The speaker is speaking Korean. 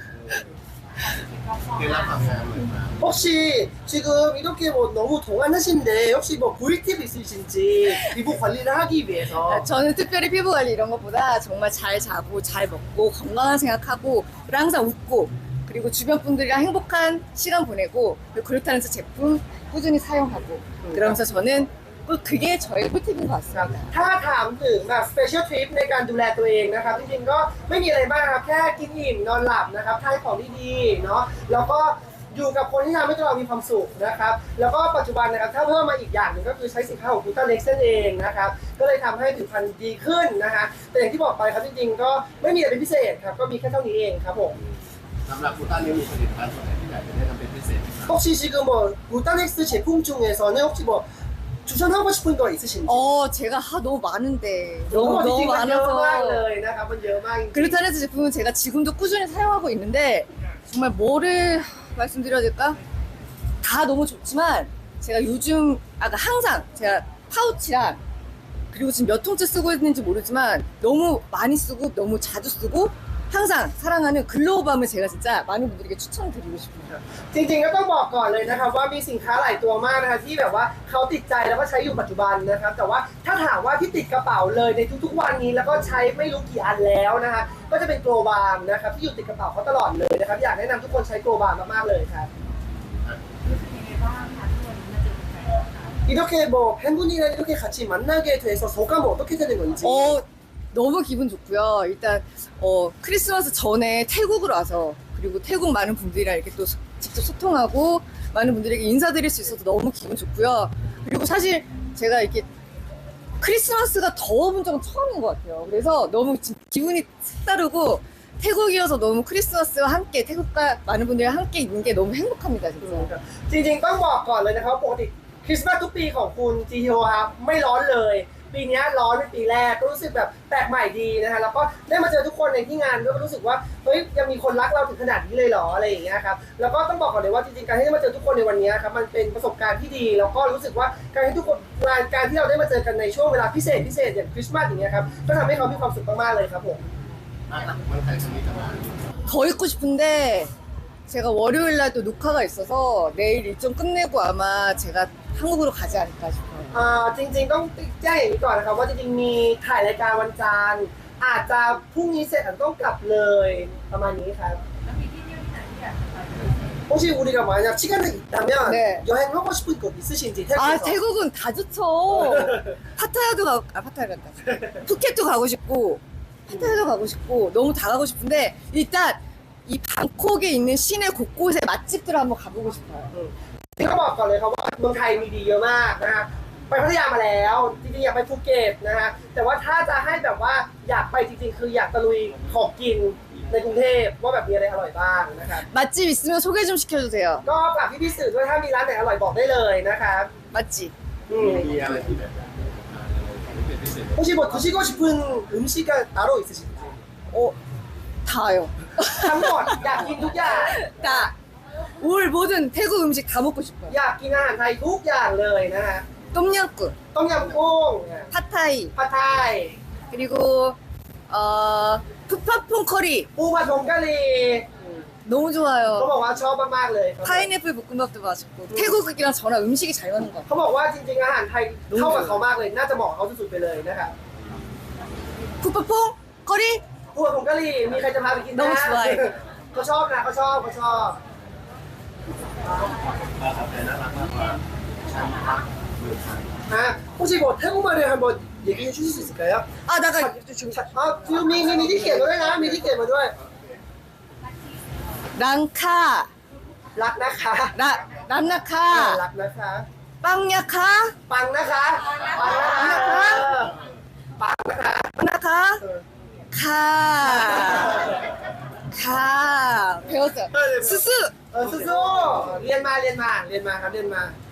ได้รับความงานเหมือนมา 혹시 지금 이렇게 뭐 너무 동안하신데 혹시 뭐 꿀팁 있으신지 피부 관리를 하기 위해서 저는 특별히 피부 관리 이런 것보다 정말 잘 자고 잘 먹고 건강한 생각하고 그리고 항상 웃고 그리고 주변 분들이랑 행복한 시간 보내고 그렇다면서 제품 꾸준히 사용하고 그러면서 저는 또 그게 저의 꿀팁인 것 ครับ 같습니 다. ถ้าถามถึงแบบสเปเชียลทริปในการดูแลตัวเองนะครับจริงๆก็ไม่มีอะไรมากครับแค่กินอิ่มนอนหลับนะครับทานของดีๆเนาะแล้วก็อยู่กับคนที่ทำให้ตัวเรามีความสุขนะครับแล้วก็ปัจจุบันนะครับถ้าเพิ่มมาอีกอย่างหนึ่งก็คือใช้สินค้าของกูต้าเล็กเส้นเองนะครับก็เลยทำให้ผลิตภัณฑ์ดีขึ้นนะฮะแต่อย่างที่บอกไปครับจริงๆก็ไม่มีอะไรเป็นพิเศษครับก็มีแค่เท่านี้เองครับผม สำหรับกูต้านี้มีผลิตภัณฑ์ตัวไหนที่อยากจะแนะนำเป็นพิเศษไหมครับ 혹시 지금 뭐 루타넥스 제품 중에서는 혹시 뭐 추천하고 싶은 거 있으신지? 어, 제가 하, 너무 많은데. 너무, 너무 리팅은 많아서. 연막을 나 가본 연막인데. 그루타네스 제품은 제가 지금도 꾸준히 사용하고 있는데, 정말 뭐를 말씀드려야 될까? 다 너무 좋지만, 제가 요즘, 아까 항상 제가 파우치랑, 그리고 지금 몇 통째 쓰고 있는지 모르지만, 너무 많이 쓰고, 너무 자주 쓰고, 항상 사랑하는 글로우밤을 제가 진짜 많은 분들에게 추천드리고 싶어 요. จริงๆก็ต้องบอกก่อนเลยนะครับว่ามีสินค้าหลายตัวมากนะคะที่แบบว่าเขาติดใจแล้วก็ใช้อยู่ปัจจุบันนะครับแต่ว่าถ้าถามว่าที่ติดกระเป๋าเลยในทุกๆวันนี้แล้วก็ใช้ไม่รู้กี่อันแล้วนะคะก็จะเป็นโกลบามนะครับที่อยู่ติดกระเป๋าเขาตลอดเลยนะครับอยากแนะนำทุกคนใช้โกลบามมากๆเลยครับอีทอเคบอกเพื่อนคน이렇게 뭐 팬분이랑 이렇게 같이 만나게 돼서 소감 어떻게 되는 건지 어 너무 기분 좋고요. 일단 어, 크리스마스 전에 태국으로 와서 그리고 태국 많은 분들이랑 이렇게 또 직접 소통하고 많은 분들에게 인사드릴 수 있어서 너무 기분 좋고요. 그리고 사실 제가 이렇게 크리스마스가 더워본 적은 처음인 것 같아요. 그래서 너무 기분이 색다르고 태국이어서 너무 크리스마스와 함께 태국과 많은 분들과 함께 있는 게 너무 행복합니다, 진짜. จริงๆต้องบอกก่อนเลยนะครับปกติคริสต์มาสทุกปีของคุณจีฮิโอครับไม่ร้อนเลย ปีนี้ร้อนเป็นปีแรกก็รู้สึกแบบแปลกใหม่ดีนะคะแล้วก็ได้มาเจอทุกคนในที่งานก็รู้สึกว่าเฮ้ยยังมีคนรักเราถึงขนาดนี้เลยเหรออะไรอย่างเงี้ยครับแล้วก็ต้องบอกก่อนเลยว่าจริงๆการที่ได้มาเจอทุกคนในวันนี้ครับมันเป็นประสบการณ์ที่ดีแล้วก็รู้สึกว่าการที่ทุกคนการที่เราได้มาเจอกันในช่วงเวลาพิเศษพิเศษอย่างคริสต์มาสอย่างเงี้ยครับก็ทำให้เขามีความสุขมากๆเลยครับผม ขอ있고 싶은데 제가 월요일 날또 녹화가 있어서 내일 일정 끝내고 아마 제가 한국으로 가지 않을까 싶어요. 아, 진짜이거알아가봐드리미타이레가원짠아자풍이세안똑같래아마니 혹시 우리가 만약 시간이 있다면 네. 여행하고싶은곳있으신지태국에서 아, 태국은 다 좋죠. 파타야도 가고, 아, 파타야 간다. 푸켓도 가고 싶고, 파타야도 가고 싶고, 너무 다 가고 싶은데, 일단 이 방콕에 있는 시내 곳곳에 맛집들을 한번 가보고 싶어요. ที่เขาบอกก่อนเลยครับว่าเมืองไทยมีดีเยอะมากนะฮะไปพัทยามาแล้วจริงๆอยากไปภูเก็ตนะฮะแต่ว่าถ้าจะให้แบบว่าอยากไปจริงๆ คืออยากตะลุยของกินในกรุงเทพว่าแบบมีอะไรอร่อยบ้างนะครับ 맛집 있으면 소개 좀 시켜도 돼요. ก็ฝากพี่พี่ๆสื่อด้วยถ้ามีร้านไหนอร่อยบอกได้เลยนะครับ 맛집. อืมมีอะไรที่แบบอยากจะทานอะไรเป็นพิเศษไหม 혹시 뭐 드시고 싶은 음식이 따로 있으신지 어, 다요.ทั้งหมดอยากกินทุกอย่าง 다. 올 모든 태국 음식 다 먹고 싶어요. อยากกินอาหารไทยทุกอย่างเลยนะฮะ 똠양꿍, ต้มยำกุ้ง 팟타이, ผัดไทย 그리고 어, 푸팟퐁 커리 ปูผัดผงกะหรี่ 너무 เขา 좋아요. บอกว่าชอบมากๆเลย 파인애플 볶음밥도 맛있고 태국이랑 저랑 음식이 잘 맞는 것 같아요. เขาบอกว่าจริงๆอาหารไทยเข้ากับเขามากเลย น่าจะเหมาะกับเขาสุดๆไปเลยนะครับ 푸팟퐁 커리 กลัวผมกะหรี่มีใครจะพาไปกินนะ Don't swear เขาชอบนะเขาชอบเขาชอบ 아, 혹시 뭐 태국말을 한번 얘기해 주실 수 있을까 요? 아, 나가 지금 사- 아, 미미 미미 디게 노래나 미디게 뭐 죠? 랑카 락나 카. 라 네, 람나카 락나 카. 빵야카 빵나 카. 빵나 카. 빵나 카. 빵나 카. 나카 어. 가. 가. 배웠어요. 스스. 어, 스스로 어, 练嘛练嘛练嘛ครับ练嘛